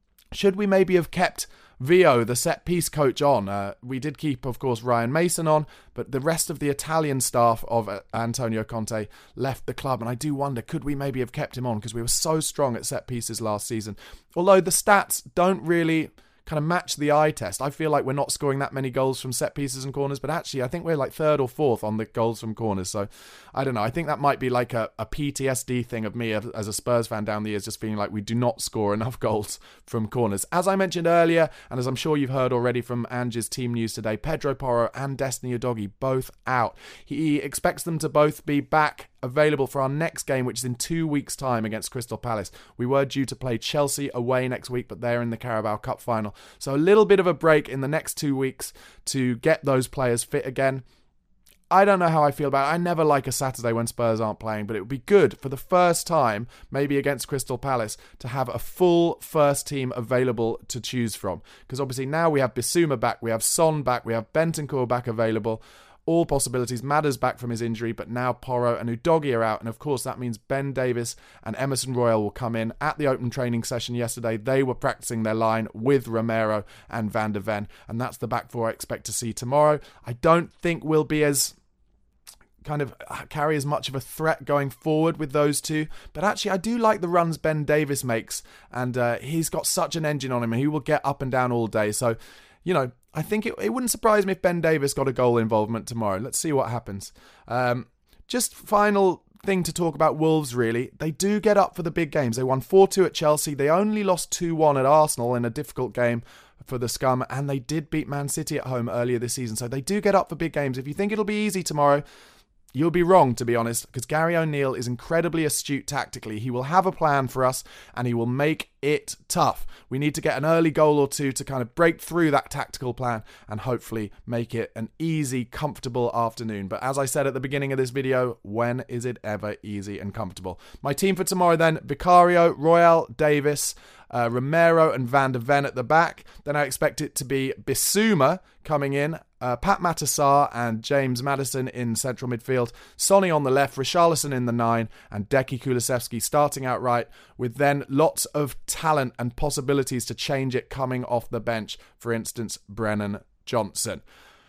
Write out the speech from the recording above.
should we maybe have kept Vio, the set piece coach, on? Uh, we did keep, of course, Ryan Mason on, but the rest of the Italian staff of uh, Antonio Conte left the club. And I do wonder could we maybe have kept him on because we were so strong at set pieces last season? Although the stats don't really kind of match the eye test. I feel like we're not scoring that many goals from set pieces and corners, but actually, I think we're like third or fourth on the goals from corners. So I don't know. I think that might be like a, a PTSD thing of me as a Spurs fan down the years, just feeling like we do not score enough goals from corners. As I mentioned earlier, and as I'm sure you've heard already from Ange's team news today, Pedro Porro and Destiny Udogie both out. He expects them to both be back available for our next game, which is in two weeks' time against Crystal Palace. We were due to play Chelsea away next week, but they're in the Carabao Cup final. So a little bit of a break in the next two weeks to get those players fit again. I don't know how I feel about it. I never like a Saturday when Spurs aren't playing, but it would be good for the first time, maybe against Crystal Palace, to have a full first team available to choose from. Because obviously now we have Bissouma back, we have Son back, we have Bentancur back available all possibilities. Madders back from his injury, but now Porro and Udogie are out. And of course, that means Ben Davies and Emerson Royal will come in. At the open training session yesterday, they were practicing their line with Romero and Van der Ven. And that's the back four I expect to see tomorrow. I don't think we'll be as kind of carry as much of a threat going forward with those two. But actually, I do like the runs Ben Davies makes, and uh, he's got such an engine on him, and he will get up and down all day. So you know, I think it, it wouldn't surprise me if Ben Davies got a goal involvement tomorrow. Let's see what happens. Um, just final thing to talk about Wolves, really. They do get up for the big games. They won 4 2 at Chelsea. They only lost 2 1 at Arsenal in a difficult game for the Scum, and they did beat Man City at home earlier this season. So they do get up for big games. If you think it'll be easy tomorrow, You'll be wrong, to be honest, because Gary O'Neil is incredibly astute tactically. He will have a plan for us and he will make it tough. We need to get an early goal or two to kind of break through that tactical plan and hopefully make it an easy, comfortable afternoon. But as I said at the beginning of this video, when is it ever easy and comfortable? My team for tomorrow then Vicario, Royal, Davies, uh, Romero, and Van der Ven at the back. Then I expect it to be Bissouma coming in uh, Pape Matar Sarr and James Maddison in central midfield, Sonny on the left, Richarlison in the nine, and Deki Kulusevski starting out right, with then lots of talent and possibilities to change it coming off the bench. For instance, Brennan Johnson.